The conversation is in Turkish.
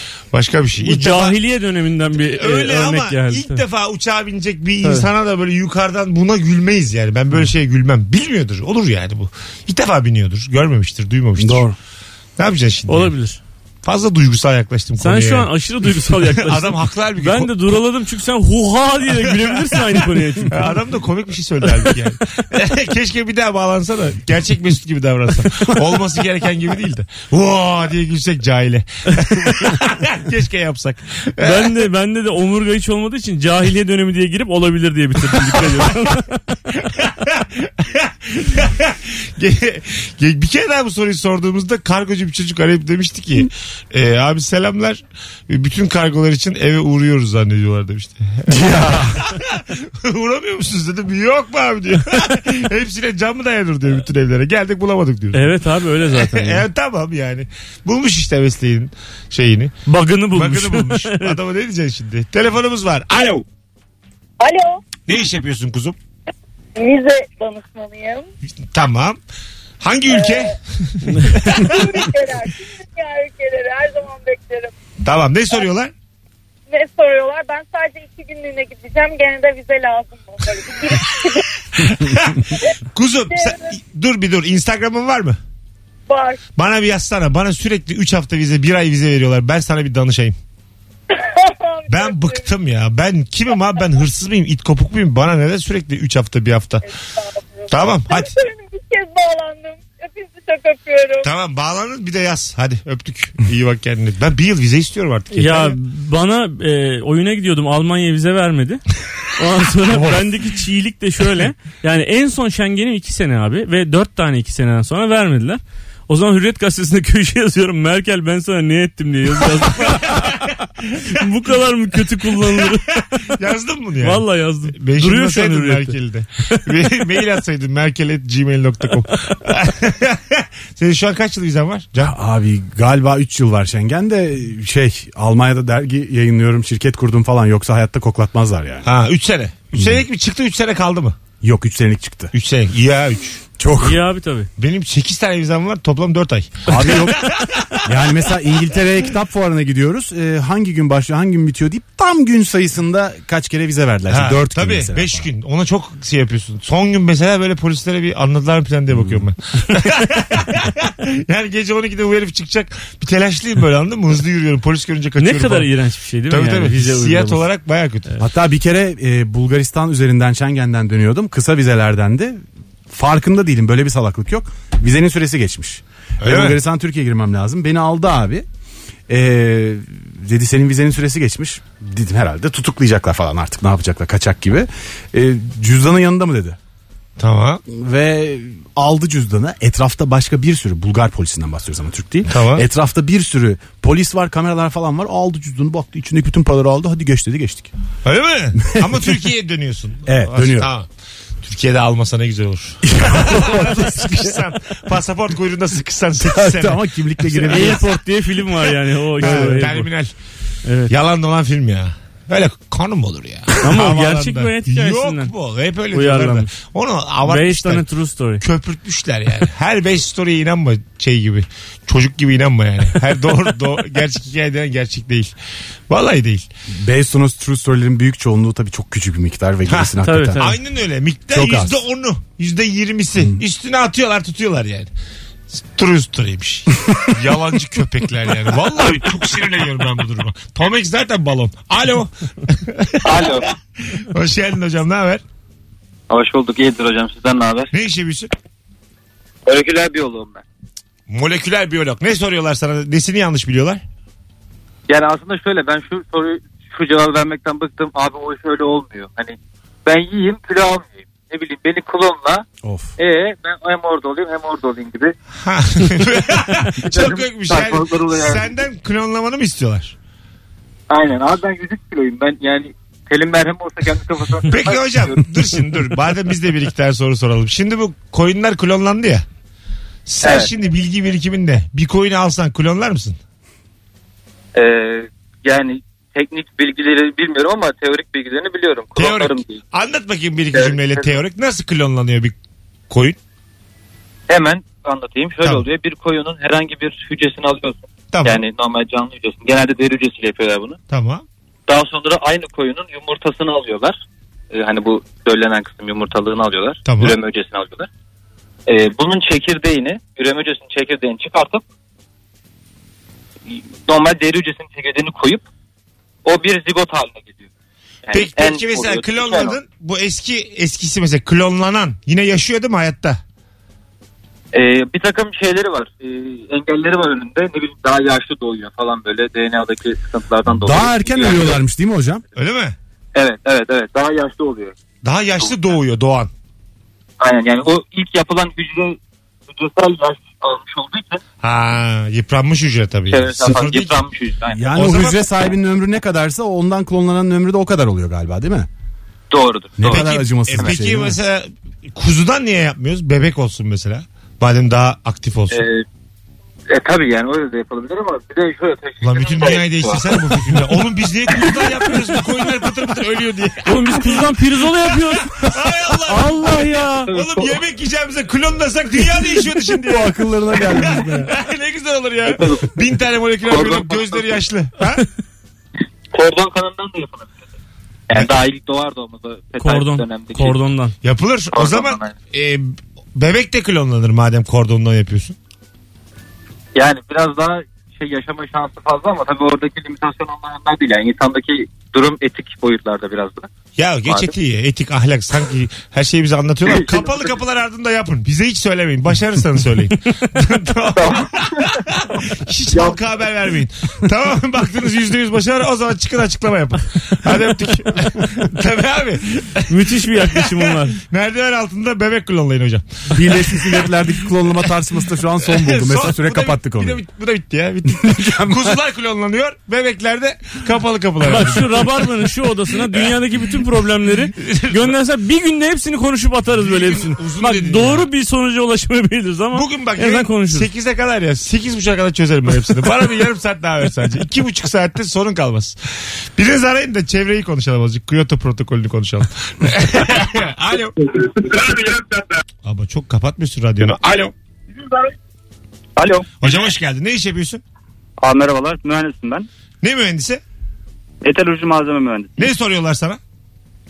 başka bir şey. Bu İlk defa- cahiliye döneminden bir e, Öyle örnek ama yani. ilk defa uçağa binecek bir insana da böyle yukarıdan buna gülmeyiz yani. Ben böyle şeye gülmem. Bilmiyordur. Olur yani bu. İlk defa biniyordur. Görmemiştir, duymamıştır. Doğru. Ne yapacaksın şimdi? Olabilir. Fazla duygusal yaklaştım Sen konuya. şu an aşırı duygusal yaklaştın. Adam haklar bir gün. Ben de duraladım çünkü sen huha diye de gülebilirsin aynı konuya çünkü. Adam da komik bir şey söyledi halbuki yani. Keşke bir daha bağlansana. Gerçek Mesut gibi davransa. Olması gereken gibi değil de. Vaa diye gülsek cahile. Keşke yapsak. Ben de bende de omurga hiç olmadığı için cahiliye dönemi diye girip olabilir diye bitirdim. Dikkat ediyorum. Ge- ge- bir kere daha bu soruyu sorduğumuzda kargocu bir çocuk arayıp demişti ki e, abi selamlar bütün kargolar için eve uğruyoruz zannediyorlar demişti. Uğramıyor musunuz dedim yok mu abi diyor. Hepsine cam mı dayanır diyor bütün evlere geldik bulamadık diyor. evet abi öyle zaten. ya. E, tamam yani. Bulmuş işte mesleğin şeyini. Bug'ını bulmuş. Bakını bulmuş. Adama ne diyeceksin şimdi? Telefonumuz var. Alo. Alo, Ne iş yapıyorsun kuzum? vize danışmanıyım. Tamam. Hangi ülke? Tüm ülkeler, tüm dünya ülkeleri her zaman beklerim. Tamam ne soruyorlar? Ne soruyorlar? Ben sadece iki günlüğüne gideceğim. Gene de vize lazım. onlara. Bir- Kuzum sen- dur bir dur. Instagram'ın var mı? Var. Bana bir yazsana. Bana sürekli 3 hafta vize, 1 ay vize veriyorlar. Ben sana bir danışayım. Ben bıktım ya. Ben kimim abi? Ben hırsız mıyım? İt kopuk muyum? Bana neden sürekli 3 hafta, bir hafta? Tamam hadi. Bir kez bağlandım. Hepinizi çok öpüyorum. Tamam bağlanın bir de yaz. Hadi öptük. İyi bak kendine. Ben bir yıl vize istiyorum artık. Yeter Ya bana e, oyuna gidiyordum Almanya vize vermedi. Ondan sonra bendeki çiğlik de şöyle. Yani en son Schengen'im 2 sene abi ve 4 tane 2 seneden sonra vermediler. O zaman Hürriyet Gazetesi'nde köşe yazıyorum. Merkel ben sana ne ettim diye yazı yazdım. Bu kadar mı kötü kullanılır? Yazdın bunu yani. Vallahi yazdım. Ben Duruyor şu an şunlasaydın Hürriyet'te. Merkel'de. Ve- Mail atsaydın merkel.gmail.com Senin şu an kaç yıl vizen var? Can? Abi galiba 3 yıl var Schengen de şey Almanya'da dergi yayınlıyorum şirket kurdum falan yoksa hayatta koklatmazlar yani. Ha 3 sene. 3 senelik mi çıktı 3 sene kaldı mı? Yok 3 senelik çıktı. 3 sene. Ya 3. Çok. İyi abi tabii. Benim 8 tane vizem var toplam 4 ay. Abi yok. Yani mesela İngiltere'ye kitap fuarına gidiyoruz. Ee, hangi gün başlıyor hangi gün bitiyor deyip tam gün sayısında kaç kere vize verdiler. Ha, Şimdi 4 gün tabii mesela. 5 gün. Ona çok şey yapıyorsun. Son gün mesela böyle polislere bir anladılar mı falan diye bakıyorum ben. yani gece 12'de bu herif çıkacak. Bir telaşlıyım böyle anladın mı? Hızlı yürüyorum. Polis görünce Ne kaçıyorum. kadar falan. iğrenç bir şey değil mi? Tabii yani tabii. vize Hissiyat uygulaması? olarak baya kötü. Hatta bir kere e, Bulgaristan üzerinden Schengen'den dönüyordum. Kısa vizelerdendi. Farkında değilim böyle bir salaklık yok. Vizenin süresi geçmiş. Öyle Ve mi? Bulgaristan Türkiye girmem lazım. Beni aldı abi. E, dedi senin vizenin süresi geçmiş. Dedim herhalde tutuklayacaklar falan artık ne yapacaklar kaçak gibi. E, cüzdanın yanında mı dedi. Tamam. Ve aldı cüzdanı etrafta başka bir sürü Bulgar polisinden bahsediyoruz ama Türk değil. Tamam. Etrafta bir sürü polis var kameralar falan var aldı cüzdanı baktı içindeki bütün paraları aldı hadi geç dedi geçtik. Öyle mi? Ama Türkiye'ye dönüyorsun. Evet, Aslında- dönüyorum. Tamam. Türkiye'de almasa ne güzel olur. Orada sıkışsan. Pasaport kuyruğunda sıkışsan 8 sene. Ama kimlikle giremiyor. Airport diye film var yani. O şey, işte Ha, airport. Ee, terminal. Evet. Yalan dolan film ya. Öyle konum olur ya. Ama o Havaalanında. gerçek bir hayat hikayesinden. Yok bu. Hep öyle diyorlar da. Uyarlanmış. Onu Based on abartmışlar. a true story. Köpürtmüşler yani. Her 5 story'e inanma şey gibi. Çocuk gibi inanma yani. Her doğru, doğru gerçek hikaye denen gerçek değil. Vallahi değil. Based on True Story'lerin büyük çoğunluğu tabii çok küçük bir miktar ve gerisini tabii, hakikaten. tabii. Evet. Hmm. Aynen öyle. Miktar Çok az. yüzde onu, yüzde yirmisi. Üstüne atıyorlar tutuyorlar yani. True story'miş. Yalancı köpekler yani. Vallahi çok sinirleniyorum ben bu duruma. Tom Hanks zaten balon. Alo. Alo. Hoş geldin hocam ne haber? Hoş bulduk. İyidir hocam. Sizden ne haber? Ne iş yapıyorsun? Moleküler biyoloğum ben. Moleküler biyolog. Ne soruyorlar sana? Nesini yanlış biliyorlar? Yani aslında şöyle ben şu soruyu şu cevabı vermekten bıktım. Abi o iş öyle olmuyor. Hani ben yiyeyim kilo almayayım. Ne bileyim beni klonla Of. e ben hem orada olayım hem orada olayım gibi. Ha. Çok yokmuş yani. Saçmalıklar oluyor yani. Senden klonlamanı mı istiyorlar? Aynen abi ben 100 kiloyum. Ben yani Selim merhem olsa kendi kafasına... Peki hocam dur şimdi dur. Madem biz de bir iki tane soru soralım. Şimdi bu koyunlar klonlandı ya. Sen Evet. şimdi bilgi birikiminde bir koyunu alsan klonlar mısın? Ee, yani teknik bilgileri bilmiyorum ama teorik bilgilerini biliyorum. Klonlarım Teorik. değil. Anlat bakayım bir iki Teorik. cümleyle teorik. Nasıl klonlanıyor bir koyun? Hemen anlatayım. Şöyle Tamam. oluyor. Bir koyunun herhangi bir hücresini alıyorsun. Tamam. Yani normal canlı hücresini. Genelde deri hücresiyle yapıyorlar bunu. Tamam. Daha sonra aynı koyunun yumurtasını alıyorlar. Ee, hani bu döllenen kısım yumurtalığını alıyorlar. Tamam. Üreme hücresini alıyorlar. Ee, bunun çekirdeğini, üreme hücresinin çekirdeğini çıkartıp normal deri hücresinin çekirdeğini koyup o bir zigot haline geliyor. Yani Peki, en peki mesela oluyor. klonladın. Bu eski eskisi mesela klonlanan yine yaşıyor değil mi hayatta? Ee, bir takım şeyleri var. Ee, engelleri var önünde. Ne bileyim daha yaşlı doğuyor falan böyle DNA'daki sıkıntılardan dolayı. Daha erken ölüyorlarmış değil mi hocam? Öyle mi? Evet evet evet daha yaşlı oluyor. Daha yaşlı doğuyor doğan. Aynen yani o ilk yapılan hücre hücresel yaş almış olduğu için Ha yıpranmış hücre tabii. evet, Sıfır değil. yıpranmış hücre. Aynen. Yani O o, zaman- hücre sahibinin ömrü ne kadarsa ondan klonlananın ömrü de o kadar oluyor galiba değil mi? Doğrudur. Ne doğru. kadar acımasız e, bir peki şey. değil mi? mesela kuzudan niye yapmıyoruz? Bebek olsun mesela. Madem daha aktif olsun. Ee, e tabii yani öyle de yapılabilir ama bir de şöyle teşvik şey Ulan bütün dünyayı değiştirsen bu fikrimle. Oğlum biz niye kuzudan yapmıyoruz? Bu koyunlar pıtır pıtır ölüyor diye. Oğlum biz kuzudan pirzola yapıyoruz. Hay Allah. Allah ya. Oğlum yemek yiyeceğimize klonlasak dünya değişiyordu şimdi Bu ya. akıllarına geldi. ne güzel olur ya. Bin tane moleküler Korkak biyolog bastı. gözleri yaşlı. Ha? Kordon kanından da yapılabilir. Yani daha ilk doğar doğmadı. fetal Kordon. dönemdeki- Kordondan. Yapılır. O Kordondan zaman e, bebek de klonlanır madem kordondan yapıyorsun. Yani biraz daha şey yaşama şansı fazla ama tabii oradaki limitasyon anlamında değil. Yani insandaki durum etik boyutlarda biraz da. Ya geç Madem. etiği, etik, ahlak sanki her şeyi bize anlatıyorlar. Kapalı kapılar ardında yapın. Bize hiç söylemeyin. Başarırsanız söyleyin. tamam. hiç halka haber vermeyin. Tamam baktınız yüzde yüz başarı o zaman çıkın açıklama yapın. Hadi öptük. Tabii abi. Müthiş bir yaklaşımım var. Merdiven altında bebek klonlayın hocam. Birleşmiş Milletler'deki klonlama tartışması da şu an son buldu. Son- Mesela bu süre da kapattık bit- onu. Bu da, bit- bu da bitti ya. Bitti. Kuzular klonlanıyor. Bebekler de kapalı kapılar. Bak ardında. şu rabarbanın şu odasına dünyadaki bütün problemleri göndersen bir günde hepsini konuşup atarız böyle gün hepsini. uzun Bak dedin doğru bir sonuca ulaşamayabiliriz ama Bugün bak en azından yayın konuşuruz. 8'e kadar ya. 8.30'a kadar çözerim ben hepsini. Bana bir yarım saat daha ver sadece. 2.5 saatte sorun kalmaz. Biraz arayın da çevreyi konuşalım azıcık. Kyoto protokolünü konuşalım. Alo. Ama çok kapatmıyorsun radyonu. Alo. Alo. Hocam hoş geldin. Ne iş yapıyorsun? Aa, merhabalar. Mühendisim ben. Ne mühendisi? Metalurji malzeme mühendisi. Ne soruyorlar sana?